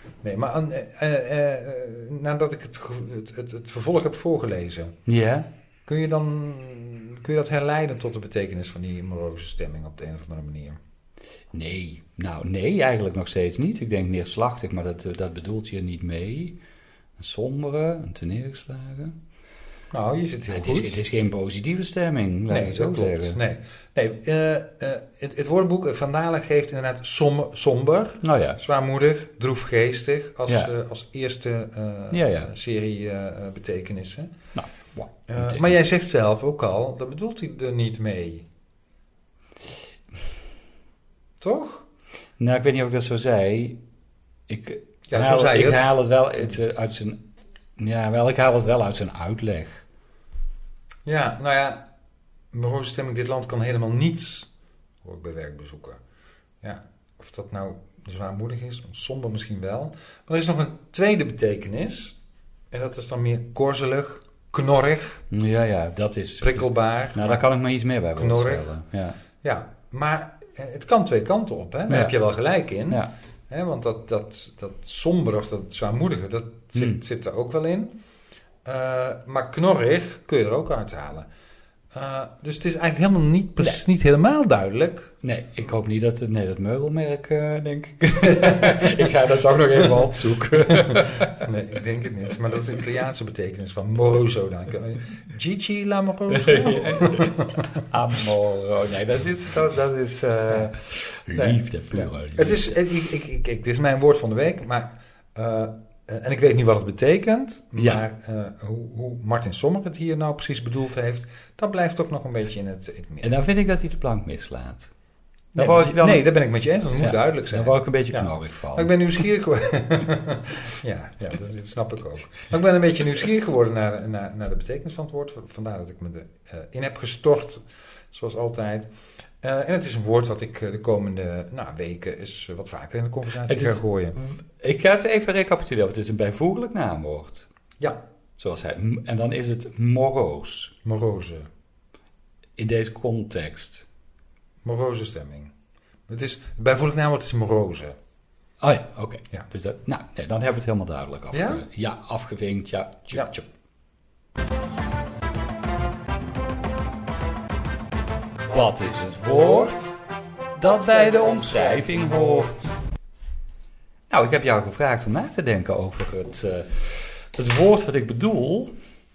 Nee, maar aan- eh, eh, eh, nadat ik het, ge- het, het, het vervolg heb voorgelezen, Ja? kun je dan kun je dat herleiden tot de betekenis van die moroze stemming op de een of andere manier? Nee. Nou, nee, eigenlijk nog steeds niet. Ik denk neerslachtig, maar dat, eh, dat bedoelt hier niet mee. Een sombere, een teneergeslagen. Nou, je zit heel Het goed. is, het is geen positieve stemming, laat ik nee, het zo dat klopt. zeggen. Nee, nee eh, eh, het, het woordenboek van Dalen geeft inderdaad som, somber, Nou ja. zwaarmoedig, droefgeestig als, Ja. eh, als eerste eh, Ja, ja. serie eh, eh, betekenissen. Nou, wow. Eh, Betekent- maar jij zegt zelf ook al, dat bedoelt hij er niet mee. Toch? Nou, ik weet niet of ik dat zo zei. Ik, Ja, zo haal, zei je Nou, ik het. haal het wel uit, eh, uit zijn. Ja, wel, ik haal het wel uit zijn uitleg. Ja, nou ja, Bureau Stemming Dit Land kan helemaal niets, hoor ik bij werkbezoeken. Ja, of dat nou zwaarmoedig is, somber misschien wel. Maar er is nog een tweede betekenis. En dat is dan meer korzelig, knorrig, Ja, ja, dat is. prikkelbaar. Nou, daar kan ik me iets meer bij Knorrig. voorstellen. Ja. Ja, maar eh, het kan twee kanten op, hè? daar Ja. heb je wel gelijk in. ja. Hè, want dat, dat, dat sombere of dat zwaarmoedige, dat zit, Hmm. zit er ook wel in. Eh, maar knorrig kun je er ook uithalen. Eh, dus het is eigenlijk helemaal niet, precies, niet helemaal duidelijk. Nee, ik hoop niet dat. Nee, dat meubelmerk, eh, denk ik. ik ga dat ook nog even opzoeken. Nee, ik denk het niet. Maar dat is de Italiaanse betekenis van moroso dan. Gigi la moroso. Amor. Oh, Nee, dat is. Dat, dat is eh, Liefde, pure. liefde. Het is, ik, ik, ik, ik- dit is mijn woord van de week, maar... eh, eh, en ik weet niet wat het betekent, Ja. maar eh, hoe, hoe Martin Sommer het hier nou precies bedoeld heeft, dat blijft ook nog een beetje in het, in het midden. En dan vind ik dat hij de plank mislaat. Dan Nee, wou want ik je- wel nee, daar ben ik met je eens. Dat moet Ja, duidelijk zijn. Dan word ik een beetje Ja. knorrig van. Maar ik ben nieuwsgierig geworden. ja, ja dat, dat snap ik ook. Maar ik ben een beetje nieuwsgierig geworden naar, naar, naar de betekenis van het woord. Vandaar dat ik me erin in heb gestort, zoals altijd. Eh, en het is een woord wat ik eh, de komende nou, weken eens eh, wat vaker in de conversatie Het ga is- gooien. Ik ga het even recapituleren. want Het is een bijvoeglijk naamwoord. Ja, Zoals hij, m- en dan is het moroos. moroze. In deze context. Moroze stemming. Het is, bijvoeglijk naamwoord dus is moroze. Oh ja, oké. Ja. Dus dat, nou, nee, dan hebben we het helemaal duidelijk afge, Ja? ja, afgevinkt. Ja, tjup, Ja. tjup. Wat is het woord dat bij de omschrijving hoort? Nou, ik heb jou gevraagd om na te denken over het, eh, het woord wat ik bedoel.